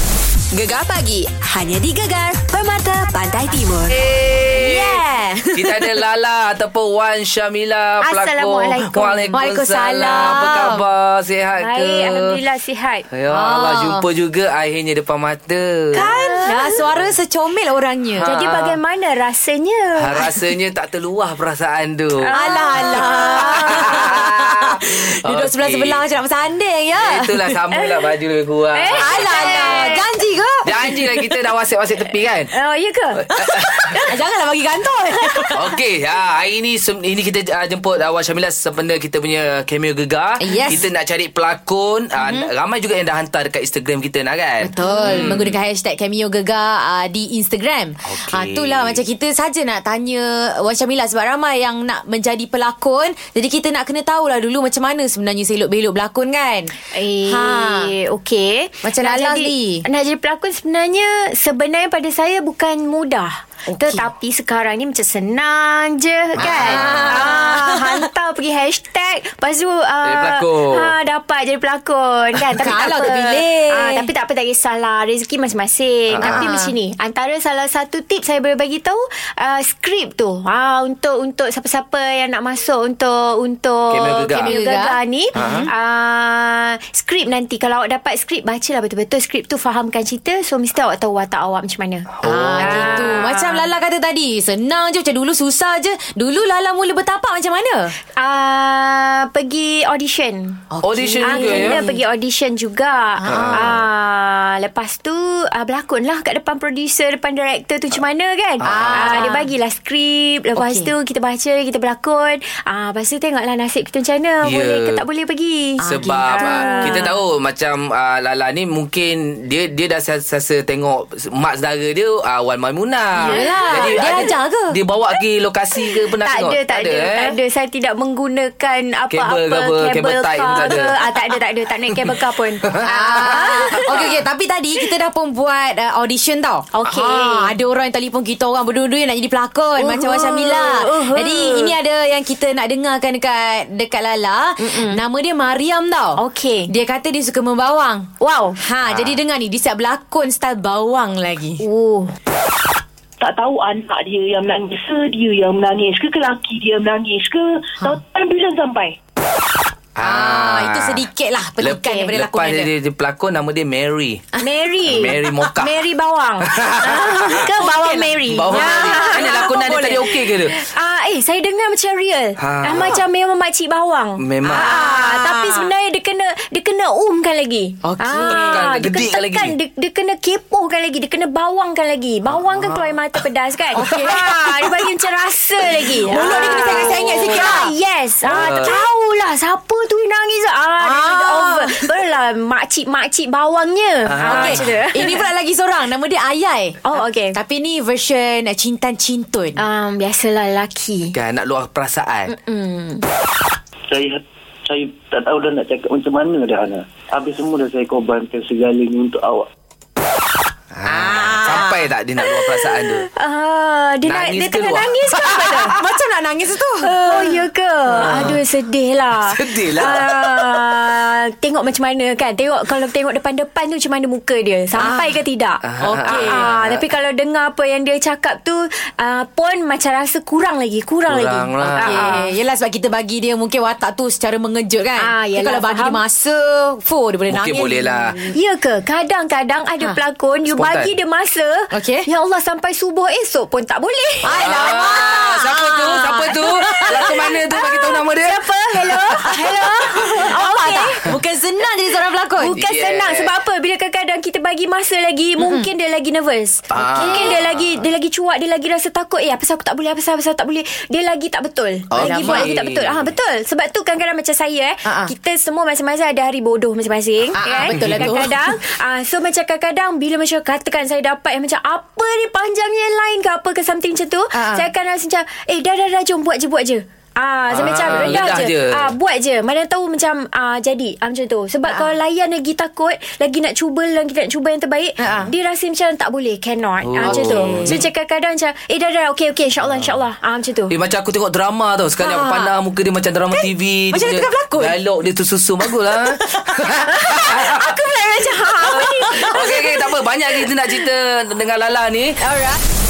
Gegar pagi. Hanya di Gegar. Permata Pantai Timur. Eh. Yeah Kita ada Lala ataupun Wan Syamila pelakon. Assalamualaikum. Waalaikumsalam. Waalaikumsalam. Apa khabar? Sihat ke? Baik, Alhamdulillah sihat. Ya Allah, Ah. jumpa juga akhirnya depan mata. Kan Ha. Dah suara secomel orangnya Jadi bagaimana rasanya? Ah. Ha, rasanya tak terluah perasaan tu. Ah. Alah alah Duduk Okey. sebelah-sebelah macam nak bersanding ya Itulah sama lah baju lebih kurang. Ah. Eh. Alah alah Eh. Janji ke? Janjilah kita dah wasik-wasik tepi kan? Oh, ya ke? Ah, Janganlah bagi kantoi Okey, ha, hari ini sem- ini kita uh, jemput awal Syamila sempena kita punya cameo gegar. Yes. Mhm. Kita nak cari pelakon. Mm-hmm. Uh, ramai juga yang dah hantar dekat Instagram kita nak kan? Betul hmm. Menggunakan hashtag Cameo Gegar uh, Di Instagram Okey. Ah, Itulah macam kita saja nak tanya Wan Syamila Sebab ramai yang nak menjadi pelakon Jadi kita nak kena tahulah dulu Macam mana sebenarnya selok-belok berlakon kan Eh, ha. okey. Macam Nak Lala jadi- ni. Nak jadi pelakon sebenarnya, sebenarnya pada saya bukan mudah. Okey. Okay. Tetapi sekarang ni macam senang je kan. Ah. Ah. hantar pergi hashtag. Lepas tu ah, Jadi pelakon. Ha, dapat jadi pelakon kan. Tapi Kalau tak apa. terpilih. Ah, tapi tak apa tak kisahlah. Rezeki masing-masing. Ah. Tapi macam ni. Antara salah satu tips saya boleh bagi tahu ah, skrip tu. Ah, untuk untuk siapa-siapa yang nak masuk untuk untuk Kamera gegar. Ha? kamera Gegar. gegar ni uh, skrip nanti kalau awak dapat skrip bacalah betul-betul skrip tu fahamkan cerita so mesti awak tahu watak awak macam mana Oh, Ah, gitu. Macam Lala kata tadi Senang je Macam dulu susah je Dulu Lala mula bertapak macam mana? uh, uh, pergi audition. Okay. Audition Ah, juga kena ya. pergi audition juga. Ah, lepas tu ah, berlakon lah kat depan producer, depan director tu macam mana kan? Ah, dia bagilah skrip, lepas Okey. tu kita baca, kita berlakon. Ah, lepas tu tengoklah nasib kita macam mana, Ya. boleh ke tak boleh pergi. Sebab gitu. ah. kita tahu macam ah, Lala ni mungkin dia dia dah sasa tengok mak saudara dia ah, Wan Maimunah. Yelah, dia ada- ajar ke? Dia bawa pergi lokasi ke pernah tak tengok? ada, tak ada, eh? tak ada. Saya tidak menggunakan apa-apa Kabel ke apa, kabel tie pun tak car ada. ke. Ah, tak ada, tak ada. Tak naik kabel car pun. ah. Ah, okey okey tapi tadi kita dah pun buat uh, audition tau. Okey. Uhuh. Ah, ada orang yang telefon kita orang berdua-dua nak jadi pelakon Uhu, macam macam Mila. uhu. Jadi ini ada yang kita nak dengarkan dekat dekat Lala. Mm-mm. Nama dia Mariam tau. Okey. Ah. Dia kata dia suka membawang. Wow. Ha, jadi dengar ni dia siap berlakon style bawang lagi. Oh. tak tahu anak dia yang menangis ke dia yang menangis ke ke laki dia menangis ke ha. tahu bila sampai Ah, itu sedikit lah petikan Lep- daripada Lepas lakonan dia, dia. Eh, dia, dia pelakon Nama dia Mary Mary Mary lah. Mocha. Mary Bawang Ah, Ke Bawang Ah, Mary Bawang Mary. Mana lakonan dia tadi okey ke dia? Ah, eh, saya dengar macam real. Ha. Ah, macam memang makcik bawang. Memang. Ah, tapi sebenarnya dia kena dia kena umkan lagi. Okey. Tekan, Ah, dia kena gedikkan lagi. tekan, dia, dia kena kepohkan lagi, dia kena bawangkan lagi. Bawang kan keluar air mata pedas kan? Okey. Ah, dia bagi macam rasa lagi. Mulut dia kena sengit-sengit sikit lah. Ah, yes. Ah, tak tahulah siapa tu yang nangis. Ah, ah. dia kena over. Barulah makcik-makcik bawangnya. Ah, Okey. macam tu. Ini Eh, pula lagi seorang Nama dia Ayai Oh, okey. Tapi ni version uh, Cintan Cintun Um, biasalah lelaki. Kan nak luar perasaan Saya saya tak tahu dah nak cakap macam mana dah Ana. Habis semua dah saya korbankan segalanya untuk awak. ha. Ah. Sampai tak dia nak luar perasaan tu Ah, dia nangis Nangis dia tengah keluar. nangis ke apa dah? Macam nak nangis tu Oh, ya ke? Aduh, sedih lah. Ah. Sedih lah. Ah, tengok macam mana kan. Tengok kalau tengok depan-depan tu macam mana muka dia. Sampai ke Ah. tidak. Okey. Ah, tapi kalau dengar apa yang dia cakap tu, ah, pun macam rasa kurang lagi. Kurang, Kurang lagi. lah. Ah, ah. Okay. Yelah sebab kita bagi dia Mungkin watak tu Secara mengejut kan Ah, Tapi yelah, Kalau bagi dia faham. masa Fuh dia boleh Mungkin nangis boleh lah Ya ke? Kadang-kadang ada Ha. pelakon You Spontan. bagi dia masa Okey. Ya Allah sampai subuh esok pun tak boleh ah, Siapa tu? Siapa tu? Pelakon mana tu? Bagi tahu nama dia Siapa? Hello? Hello? Nampak Okey. tak? Bukan senang jadi seorang pelakon Bukan Yes. yeah. senang sebab apa bila kadang-kadang kita bagi masa lagi mm-hmm. mungkin dia lagi nervous. Ah. Mungkin dia lagi dia lagi cuak, dia lagi rasa takut. Eh apa pasal aku tak boleh, apa pasal apa pasal tak boleh. Dia lagi tak betul. Okay. Lagi buat lagi tak betul. Ah betul. Sebab tu kadang-kadang macam saya eh, Ah, ah. kita semua masing-masing ada hari bodoh masing-masing Ah, ah, kan. betul lah tu. Kadang-kadang ah so macam kadang-kadang bila macam katakan saya dapat yang macam apa ni panjangnya line ke apa ke something macam tu, Ah, ah. saya akan rasa macam eh dah dah dah jom buat je buat je. Ah, saya Ah, macam rendah ledah je. je. Ah, buat je Mana tahu macam uh, Jadi uh, Macam tu Sebab Ya. uh-huh. kalau layan lagi takut Lagi nak cuba Lagi nak cuba yang Ah. terbaik Ya. uh-huh. Dia rasa macam tak boleh Cannot uh, Macam tu Oh. So macam kadang-kadang macam Eh dah dah dah, Okay okay insyaAllah insyaAllah uh, Macam tu Ah. Eh macam aku tengok drama tau Sekarang aku pandang muka dia macam drama TV Ah. Eh, Macam dia punya tengah berlakon. Dialog dia tu susun bagus lah Aku pula macam ha, Apa ni Okey okey tak apa Banyak lagi kita nak cerita Dengan Lala ni Alright.